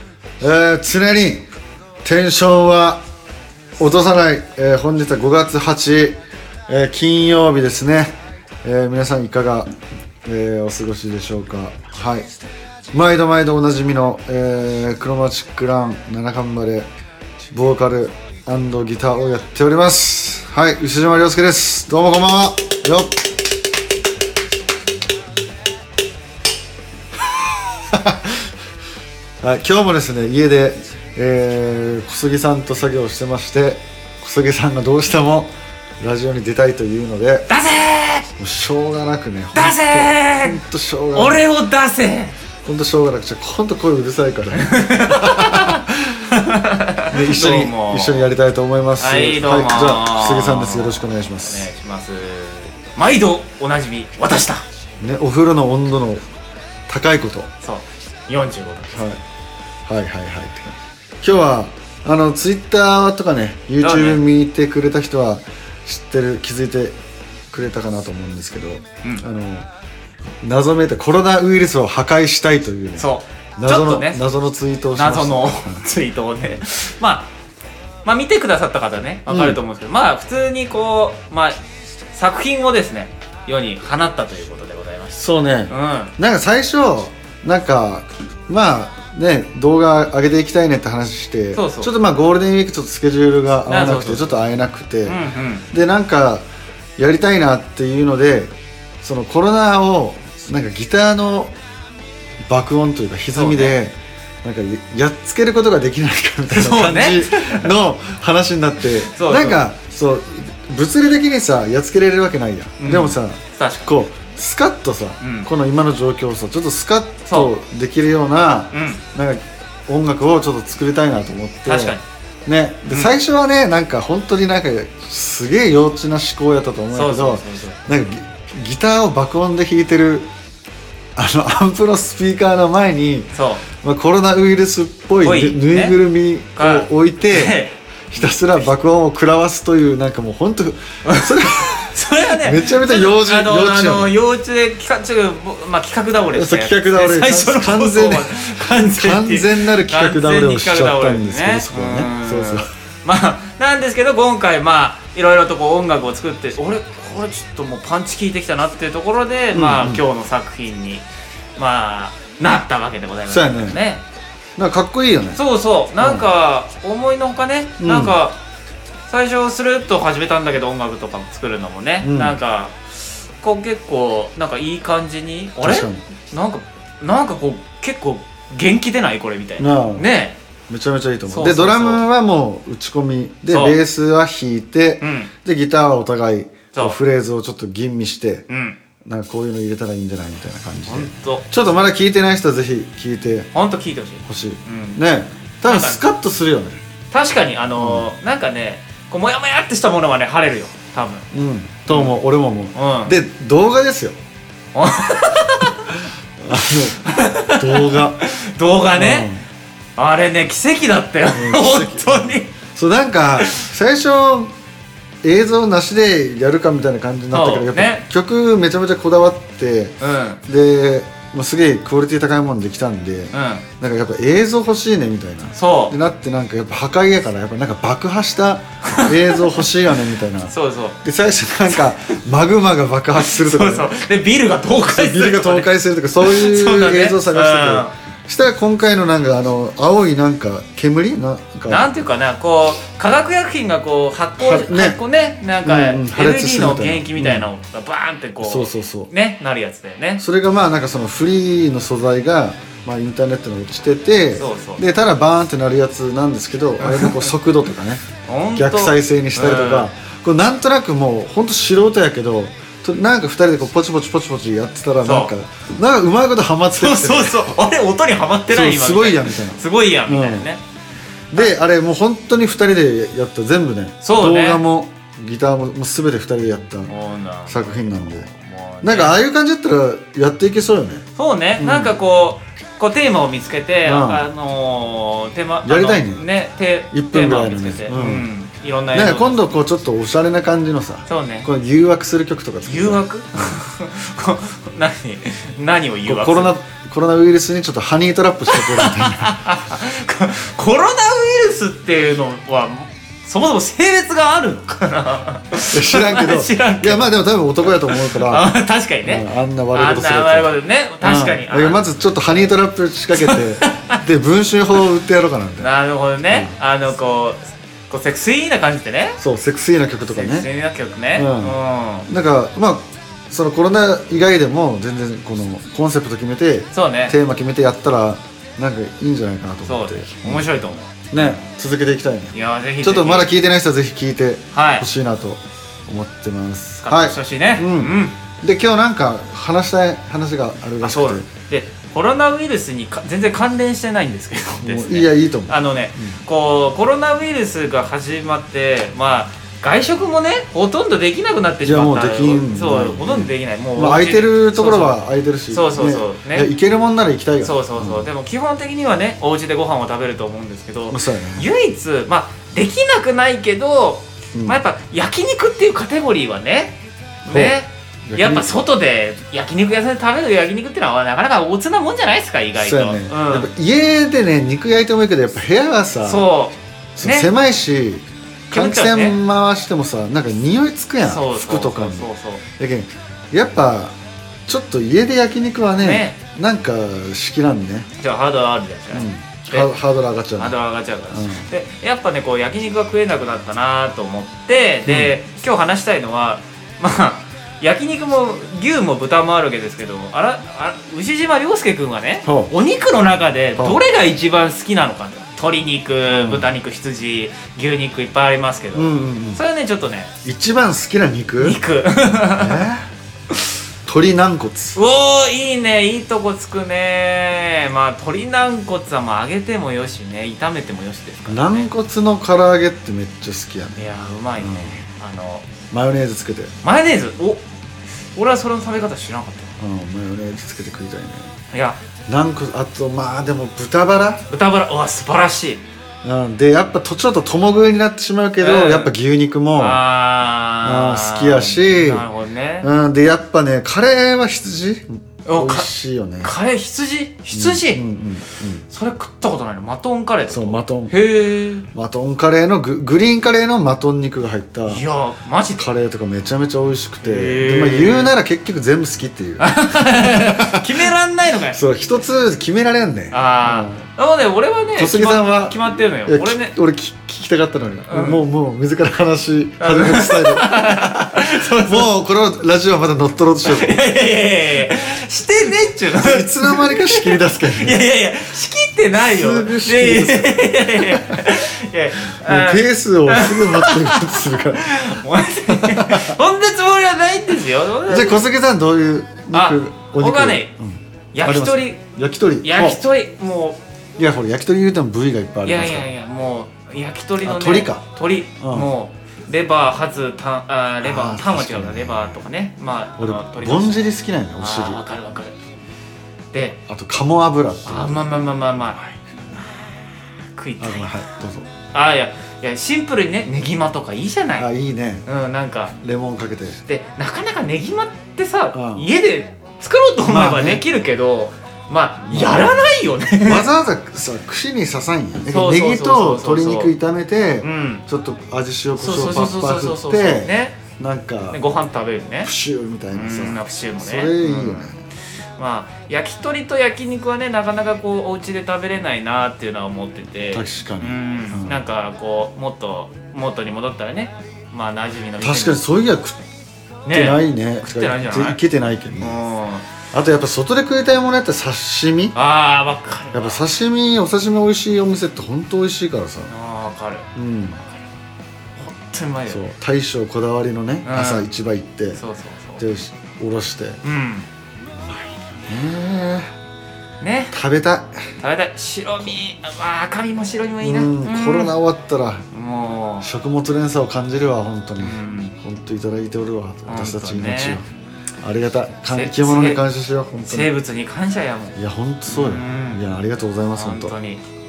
えー常にテンションは落とさない、えー本日は5月8、えー金曜日ですね、えー皆さんいかが、えーお過ごしでしょうかはい毎度毎度おなじみの、えークロマチックラン七冠までボーカルギターをやっておりますはい牛島亮介ですどうもこんばんはよっはい、今日もですね家で、えー小杉さんと作業をしてまして小杉さんがどうしてもラジオに出たいというので出せもうしょうがなくね出せほんとしょうがなく俺を出せほんとしょうがなくちょほんと声うるさい からねね一緒にどうも一緒にやりたいと思いますはいどうもじゃあ小杉さんですよろしくお願いしまお願すいします毎度おなじみ私だねお風呂の温度の高いことそう45度はい、はいはいはい今日はあのツイッターとかね YouTube 見てくれた人は知ってる気づいてくれたかなと思うんですけど、あの謎めいたコロナウイルスを破壊したいという,、ね、そうちょ謎っのとね謎のツイートをしました謎のツイートをね まあまあ見てくださった方ねわかると思うんですけど、まあ普通にこうまあ作品をですね世に放ったということでございましそうねたうんなんか最初なんかまあね動画上げていきたいねって話してそうそうちょっとまあゴールデンウィークちょっとスケジュールが合わなくあそうそてうちょっと会えなくて、うんうんでなんかやりたいなっていうのでそのコロナをなんかギターの爆音というか歪みで、なんかやっつけることができないかみたいなそう感ねじの話になって、 そうそうなんかそう物理的にさやっつけれるわけないや、うんでもさ確かこうスカッとさ、うんこの今の状況をさちょっとスカッとできるようなにうんなんか音楽をちょっと作りたいなと思って確かにね、でうん最初はねなんか本当になんかすげえ幼稚な思考やったと思うんやそうけそうどそうそうなんかギギターを爆音で弾いてるあのアンプのスピーカーの前に、そうまあ、コロナウイルスっぽいぽいぬぬいぐるみがを置いて、でひたすら爆音を食らわすというなんかもう本当そ れそれはねめちゃめちゃ幼児あの幼稚あ園の幼稚で企画ちょっとぼまあ企画倒れしそてう企画倒れ最初の完全に放送は完全完に全なる企画倒れをしちゃったんですけど、完全に企画倒れそこはねうそんうそうまあなんですけど今回まあいろいろとこう音楽を作って俺これちょっともうパンチ効いてきたなっていうところで、まあうんう今ん日の作品にまあなったわけでございますそうやねなんかかっこいいよねそうそうなんか思いのほかね、うんなんか最初スルッと始めたんだけど音楽とかも作るのもね、うんなんかこう結構なんかいい感じにあれ確かになんかなんかこう結構元気出ないこれみたいななあねめちゃめちゃいいと思うそうそうそでドうラムはもう打ち込みでそうベースは弾いて、うんでギターはお互いそうフレーズをちょっと吟味してうんなんかこういうの入れたらいいんじゃないみたいな感じでほんとちょっとまだ聞いてない人はぜひ聞いてほんと聞いてほしい、ほしいうん、ね多なん分かスカッとするよね確かにあのーなんかねこうモヤモヤってしたものはね晴れるよ多分うんと思う、俺も思う、うんで動画ですよ おあの動画動画ね、うんあれね奇跡だったよ、ん 本奇当にそうなんか最初映像なしでやるかみたいな感じになったけど、そうやっねぱ曲めちゃめちゃこだわってうんで、まあ、すげえクオリティ高いもんできたんで、うんなんかやっぱ映像欲しいねみたいなそうでなってなんかやっぱ破壊やからやっぱなんか爆破した映像欲しいよねみたい なそうそうで最初なんかマグマが爆発するとかそね、うそうでビルが倒壊するビルが倒壊するとかそう そうだいうね映像探しててしたら今回のなんかあの青いなんか煙なんかなんていうかなこう化学薬品がこう発は酵ね発酵ねなんかうんうん破裂し LED てるみたいなの原液みたいなのがバーンってこうそうそうそうねなるやつだよねそれがまあなんかそのフリーの素材が、まあ、インターネットに落ちててそうそうでただバーンってなるやつなんですけ どあれのこう速度とかねほんと逆再生にしたりとうかん、これなんとなくもうほんと素人やけどとなんか2人でこうポチポチポチポチやってたらなんかなんかうまいことハマってそてうそうそうあれ音にはまってなそいう今すごいやんみたいなすごいやんみたいなねであれもう本当に2人でやった全部ねそうね動画もギターももう全て2人でやったもうな作品なんでもうねなんかああいう感じだったらやっていけそうよねそうねうんなんかこうこうテーマを見つけてうんあのーテーマあのやりたいねねテ1分ぐらいのねテーマを見つけてうんうんいろんな映像ねが今度こうちょっとおしゃれな感じのさそうねこう誘惑する曲とか作って誘惑こ 何何を誘惑コロするナコロナウイルスにちょっとハニートラップしてくるみたいな ココロナウイルスっていうのはそもそも性別があるのかな知らんけど 知らんけどいやまあでも多分男やと思うからあ確かにね、うんあんな悪いことするあんな悪いことね確かに、うんだらまずちょっとハニートラップ仕掛けてで文春法を売ってやろうかなみたいななるほどね、あのこうこうセクシーな感じでねそうセクシーな曲とかセクシねーな曲ねううんん、なんかまあそのコロナ以外でも全然このコンセプト決めてそうねテーマ決めてやったらなんかいいんじゃないかなとそ思うってです面白いと思う、ね続けていきたいねいやぜひぜひちょっとまだ聞いてない人はぜひ聞いてはいほしいなと思ってます使っはてほしいね、い、うんで今日なんか話したい話があるらあしそうくでコロナウイルスにか全然関連してないんですけてどもですうねいやいいと思うあのね、こうコロナウイルスが始まってまあ外食もねほとんどできなくなってしまったいやもうできんそううんほとんどできないもう、まあ、空いてるところは空いてるしそうそうそうねねいや行けるもんなら行きたいよそうそうそうそう、でも基本的にはねお家でご飯を食べると思うんですけど、まあそうやね唯一まあできなくないけど、うんまあやっぱ焼肉っていうカテゴリーはねそうね焼肉やっぱ外で焼肉屋さんで食べる焼肉ってのはなかなかおつなもんじゃないですか意外そとうやね、んやっぱ家でね肉焼いてもいいけどやっぱ部屋がさそうそね狭いし気持換ち気悪いね扇回してもさなんか匂いつくやんそうそう服とかにそうそうだけどやっぱちょっと家で焼肉はねねなんか好きなんでね、じゃあハードルあるじゃうんない、ハーハードル上がっちゃうねハードル上がっちゃうから、うんでやっぱねこう焼肉が食えなくなったなと思ってで、今日話したいのはまあ焼肉も牛も豚もあるわけですけどあらあ牛島亮介君はねほうお肉の中でほうどれが一番好きなのかと鶏肉、ん豚肉羊牛肉いっぱいありますけど、うんうんうんそれはねちょっとね一番好きな肉肉えー 鶏軟骨おーいいねいいとこつくねまあ鶏軟骨はまあ揚げてもよしね炒めてもよしですから軟ね骨の唐揚げってめっちゃ好きやねいやーうまいね、あのマヨネーズつけてマヨネーズお俺はそれの食べ方知らなかっうんマヨネーズつけて食いたいねたいや軟骨あとまあでも豚バラ豚バラうわ素晴らしいうん、でやっぱとちょっと共食いになってしまうけど、うんやっぱ牛肉も、ああーー好きやしなるほどね、うん、でやっぱねカレーは羊お美か味しいよねカレー羊羊、うんうんうんうんそれ食ったことないのマトンカレーそうマトンへえマトンカレーのググリーンカレーのマトン肉が入ったいやーマジでカレーとかめちゃめちゃ美味しくて、へーでまあ、言うなら結局全部好きっていう決めらんないのかよそう一つ決められんねああ、なので俺はね小杉さんは決ま決まってるのいやよ俺ねき俺き聞きたかったのに、うんもうもう自ら話始めるスタイル もうこのラジオはまだ乗っ取ろうとしていやいやいやいやしてねっちゅうのるいつの間にか仕切り出すからねいやいやいや仕切ってないよすぐ仕切いやいるやいやいやいやいやもうペースをすぐ持ってることする からじゃお前そんなつもりはないんですよ。あ小杉さんどういうあ肉お肉僕はねうん焼き鳥、焼き鳥焼き鳥、も、おいやほら焼き鳥言うても部位がいっぱいうあいりまやすいからやいや、もう、焼き鳥のあね、鳥か鳥、んもう、レバー、ハツ、タン、あーレバあーー、タンは違確うかな、にレバーとかね、まあ、あの俺鳥ぼんりじり好きなんよお尻あーわかるわかる。で、あと鴨油っていうあー、まあまあまあまあまあ、食いあたごいめん。はいどうぞあーいや、いや、シンプルにね、ネギマとかいいじゃなあい。いいねうん、なんか、レモンかけてでなかなかねぎまってさ、うん家で作ろうと思えまあばねできるけど、まあまあやらないよねわざわざさ串に刺さんやんそうそうネギとそうそう鶏肉炒めてうんちょっと味塩コシそうョそウうパそうッそうパそうそー振うそうってねなんかでご飯食べるねプシューみたういなさんナプシューもねそれいいようねんまあ焼き鳥と焼肉はねなかなかこうお家で食べれないなっていうのは思ってて確かにうんうんなんかこうもっと元に戻ったらねまあ馴染みの店確かにそういや食っねてないね食ってないんじゃないいけてないけどうんねああとやっぱ外で食いたいものやったら刺身あわかるやっぱ刺身お刺身美味しいお店って本当美味しいからさあわかるうん本当にうまいよそうね大将こだわりのねうん朝市場行ってそうそうそうでおろしてへうんえね食べた食べたい白身あ赤身も白身もいいいな、うんコロナ終わったらも食物連鎖を感じるわ本当にう、うん、本当いただいておるわ私たちの命を、本ありがたいかせ生き物に感謝しよう本当生に物に感謝やもんいや本当そうよ、うんいやありがとうございます本本当当本に